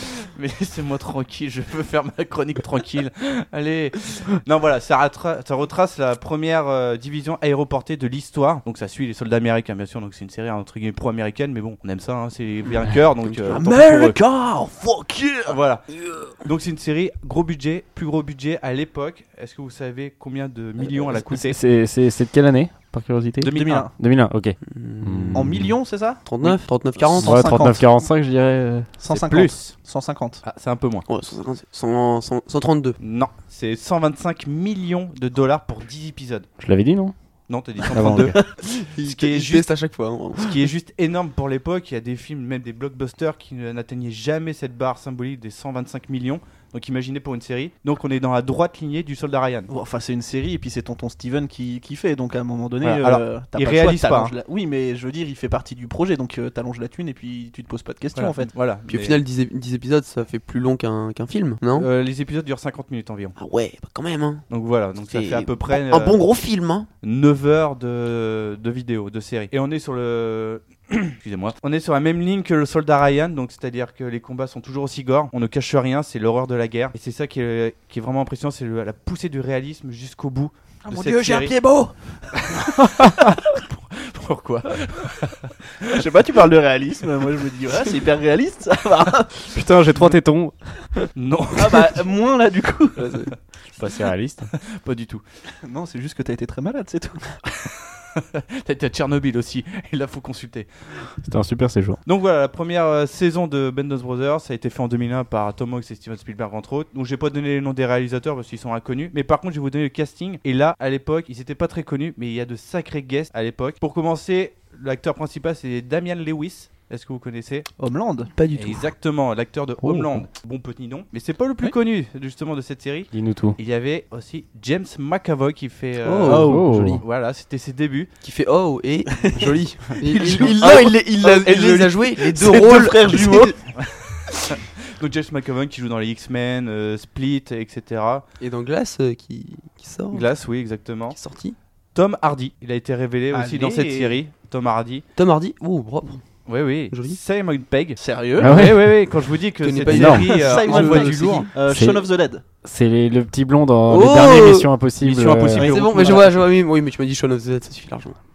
Mais laissez-moi tranquille, je peux faire ma chronique tranquille. Allez. Non, voilà, ça, ratra- ça retrace la première euh, division aéroportée de l'histoire. Donc ça suit les soldats américains, bien sûr. Donc c'est une série entre guillemets pro-américaine, mais bon, on aime ça, hein, c'est les vainqueurs. Donc, euh, tant pis pour eux. America, fuck you Voilà. Donc c'est une série gros budget, plus gros budget à l'époque. Est-ce que vous savez combien de millions elle a coûté C'est c'est- c'est de quelle année, par curiosité 2001. 2001, ok. Hmm. En millions, c'est ça 39, 39, 40. Ouais, 150. 39-45, je dirais. euh. 150. plus. 150. Ah, c'est un peu moins. Ouais, 150, 100, 100, 132. Non, c'est 125 millions de dollars pour 10 épisodes. Je l'avais dit, non Non, t'as dit Ah bon, 132. ok. Il, qui est il juste- teste à chaque fois. hein. Ce qui est juste énorme pour l'époque, il y a des films, même des blockbusters, qui ne- n'atteignaient jamais cette barre symbolique des 125 millions. Donc imaginez pour une série. Donc on est dans la droite lignée du soldat Ryan. Bon, enfin, c'est une série, et puis c'est tonton Steven qui, qui fait, donc à un moment donné, Voilà, euh, alors, t'as il pas le choix, réalise pas, t'allonges la- Oui, mais je veux dire, il fait partie du projet, donc euh, t'allonges la thune et puis tu te poses pas de questions Voilà. en fait. Voilà. Puis au Mais, final, 10, ép- 10 épisodes, ça fait plus long qu'un qu'un film, non euh, les épisodes durent 50 minutes environ. Ah ouais, bah quand même. Hein. Donc voilà, donc ça C'est fait à peu près Un bon gros film. Hein. 9 heures de, de vidéo, de série. Et on est sur le. Excusez-moi. On est sur la même ligne que le soldat Ryan, donc c'est-à-dire que les combats sont toujours aussi gore. On ne cache rien, c'est l'horreur de la guerre. Et c'est ça qui est, qui est vraiment impressionnant, c'est le- la poussée du réalisme jusqu'au bout. Ah de cette série. beau Pourquoi Je sais pas, tu parles de réalisme, moi je me dis, ouais, c'est hyper réaliste ça va. Putain, j'ai trois tétons. Non. Ah bah, moins là du coup Pas si réaliste. Pas du tout. Non, c'est juste que t'as été très malade, c'est tout. T'as été à Tchernobyl aussi, et là faut consulter. C'était un super séjour. Donc voilà, la première euh, saison de Bendos Brothers, ça a été fait en 2001 par Tom Hanks et Steven Spielberg entre autres. Donc j'ai pas donné les noms des réalisateurs parce qu'ils sont inconnus, mais par contre je vais vous donner le casting. Et là, à l'époque, ils étaient pas très connus, mais il y a de sacrés guests à l'époque. Pour commencer, l'acteur principal c'est Damian Lewis. Est-ce que vous connaissez Homeland Pas du Exactement, l'acteur de Oh. Homeland. Bon petit nom, mais c'est pas le plus Oui. connu justement de cette série. Dis-nous tout. Il y avait aussi James McAvoy qui fait. euh, Oh, joli. Voilà, c'était ses débuts. Qui fait oh et joli. Il, il, joue- il- non, il, les- il, Oh, l'a- et il les joli. a joués les deux Ces deux rôles. frères jumeaux. Donc James McAvoy qui joue dans les X-Men, euh, Split, etc. Et dans Glace euh, qui, qui sort. Glass, oui, exactement. Qui est sorti. Tom Hardy, il a été révélé aussi Allez. dans cette série. Tom Hardy. Tom Hardy. Ouh, propre. Oui, oui. Joli. Simon Pegg. Sérieux Ah ouais. Oui, oui, oui. Quand je vous dis que Tu n'es cette pas énorme. série euh, Simon envoie Pegg, du lourd. Euh, C'est- Shaun of the Dead. C'est les- le petit blond dans Oh les dernières Missions Impossibles. euh, Mission Impossible. Ouais, Oui, c'est bon, oui, mais je vois, voilà. je vois. Oui, oui, mais tu m'as dit Shaun of the Dead, ça suffit largement.